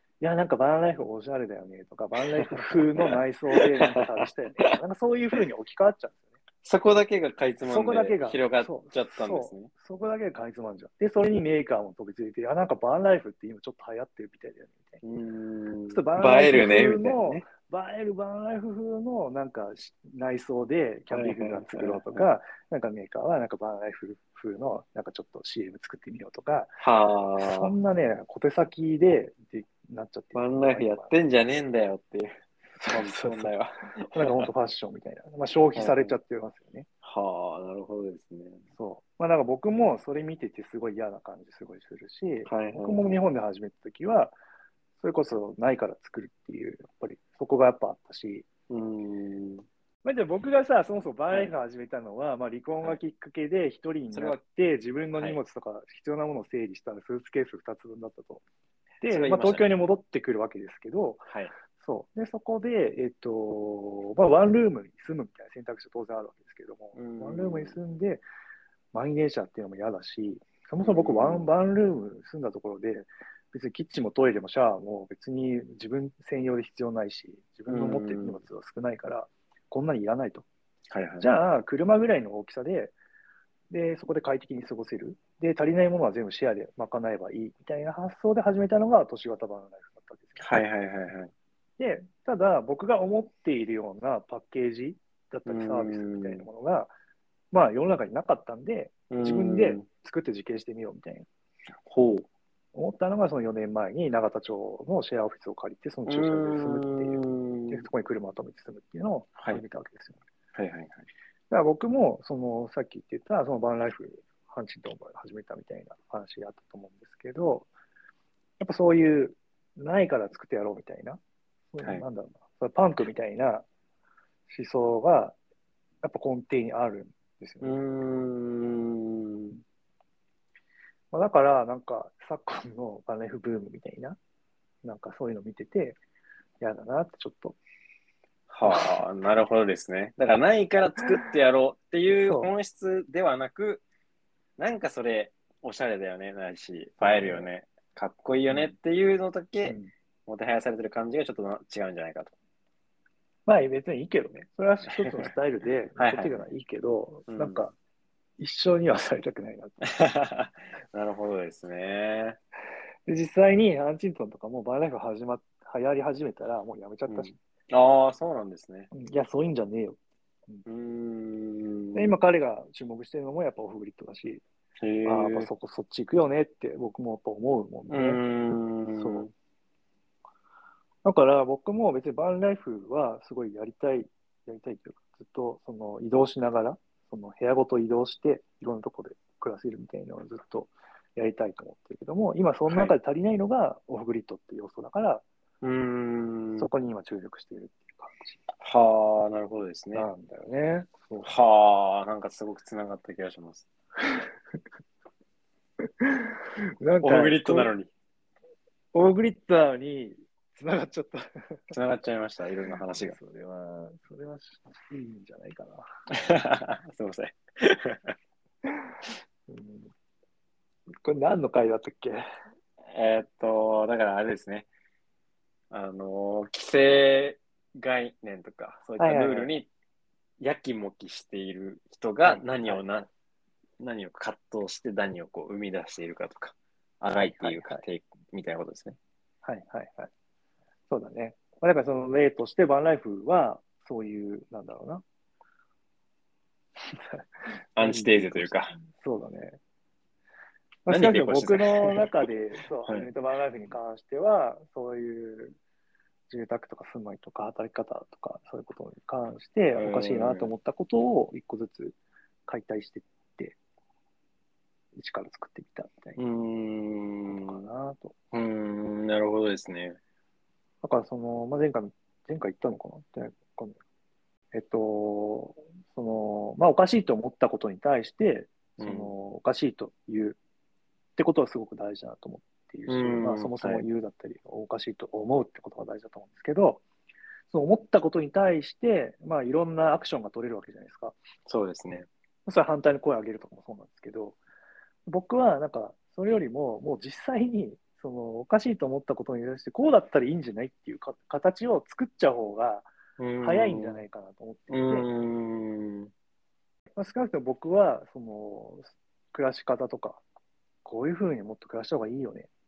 いや、なんかバンライフおしゃれだよねとか、バンライフ風の内装でなんか旅したよねとか、なんかそういう風に置き換わっちゃうんですよね。そこだけがかいつまそんこだけがで広がっちゃったんですね。そこだけがかいつまんじゃん。で、それにメーカーも飛びついて、あ、なんかバーンライフって今ちょっと流行ってるみたいだよね、みたいな。うーんちょっとバーンラ映えイフるね、風みたいなのね。映えるバーンライフ風のなんかし内装でキャンディーフラン作ろうとはいはか、なんかメーカーはなんかバーンライフ風のなんかちょっと CM 作ってみようとか、そはあ。んなね、小手先ででなっちゃってるバンライフやってんじゃねえんだよっていう。そそうそう問題は。なんか本当ファッションみたいな。まあ消費されちゃってますよね。はあ、なるほどですね。そう。まあなんか僕もそれ見ててすごい嫌な感じすごいするし、はいはい。僕も日本で始めた時は、それこそないから作るっていう、やっぱりそこがやっぱあったし、うーん。まあ、じゃあ僕がさ、そもそもバーライフを始めたのは、まあ、離婚がきっかけで一人にそれなはって、自分の荷物とか必要なものを整理したらスーツケース2つ分だったと。で、それは言いままあ、したね東京に戻ってくるわけですけど、はい。そう。で、そこで、えっと、まあ、ワンルームに住むみたいな選択肢は当然あるわけですけどもうん、ワンルームに住んで、満員電車っていうのも嫌だし、そもそもう僕、んワン、ワンルーム住んだところで、別にキッチンもトイレもシャワーも別に自分専用で必要ないし、自分の持ってる荷物は少ないから、こんなにいらないと。はいはい。じゃあ、車ぐらいの大きさで、で、そこで快適に過ごせる。で、足りないものは全部シェアで賄えばいいみたいな発想で始めたのが都市型バナナライフだったんですよ。はいはいはいはい。で、ただ僕が思っているようなパッケージだったりサービスみたいなものが、まあ世の中になかったんで、自分でうん作って実験してみようみたいな。ほう。思ったのがその4年前に永田町のシェアオフィスを借りて、その駐車場で住むっていうう、ーんでそこに車を止めて住むっていうのをはい始めたわけですよ。はいはいはい。だから僕も、その、さっき言ってた、そのバンライフ、阪神と始めたみたいな話があったと思うんですけど、やっぱそういう、ないから作ってやろうみたいな、そういうはいなんだろうな、そのパンクみたいな思想が、やっぱ根底にあるんですようね。ーん。まあ、だから、なんか、昨今のバンライフブームみたいな、なんかそういうの見てて、嫌だなってちょっと。はあ、なるほどですね。だからないから作ってやろうっていうそう本質ではなく、なんかそれ、おしゃれだよね、ないし、映えるよね、かっこいいよねっていうのだけ、うんもてはやされてる感じがちょっとな違うんじゃないかと。 まあ別にいいけどね。それは一つのスタイルで はいはい残っていくのはいいけど、うんなんか一生にはされたくないなって。なるほどですね。で実際にアンチントンとかもバーライフ始まっ流行り始めたらもうやめちゃったし、ああ、そうなんですね。いや、そういうんじゃねえよ。うーん。で、今彼が注目してるのもやっぱオフグリッドだし、へえああ、やっぱそこそっち行くよねって僕もやっぱ思うもんうね。ーん。そう。だから僕も別にバンライフはすごいやりたい、やりたいというか、ずっとその移動しながら、その部屋ごと移動して、いろんなとこで暮らせるみたいなのをずっとやりたいと思ってるけども、今その中で足りないのがオフグリッドっていう要素だから、うーん。そこに今注力しているっていう感はあ、なるほどですじね。なんだよね。そうはあ、なんかすごくつながった気がします。なんかオフグリッドなのに、オフグリッドなのに繋がっちゃった。つながっちゃいました、いろんな 話が。それは、それはしいいんじゃないかな。すいません。うん、これ何の回だったっけえーっと、だからあれですね。あの、規制概念とか、そういったはいはいはいルールにやきもきしている人がはい何をな、何を葛藤して何をこう生み出しているかとか、あがいているかはてみたいなことですね。はいはいはい。そうだね。まあだからその例として、バンライフは、そういう、なんだろうな。アンチテーゼというか。そうだね。まあ、し何かでしこ僕うしての中 で、そう、はい始めたバンライフに関しては、そういう住宅とか住まいとか働き方とか、そういうことに関して、うんおかしいなと思ったことを一個ずつ解体していって、一から作ってみたみたいうーなことかん。うなと。ーん、なるほどですね。だからその、まあ、前回、前回言ったのかなってないわかんないえっと、その、まあ、おかしいと思ったことに対して、その、うんおかしいというってことはすごく大事だなと思っているし、うんまあ、そもそも言うだったり、おかしいと思うってことが大事だと思うんですけど、その思ったことに対して、まあ、いろんなアクションが取れるわけじゃないですか。そうですね。それは反対の声を上げるとかもそうなんですけど、僕はなんか、それよりも、もう実際に、その、おかしいと思ったことに対して、こうだったらいいんじゃないっていうか形を作っちゃう方が早早いんじゃないいかなと思っていうて、ーん。まあ、少なくとも僕は、その、暮らし方とか、こういうふうにもっと暮らした方がいいよねっ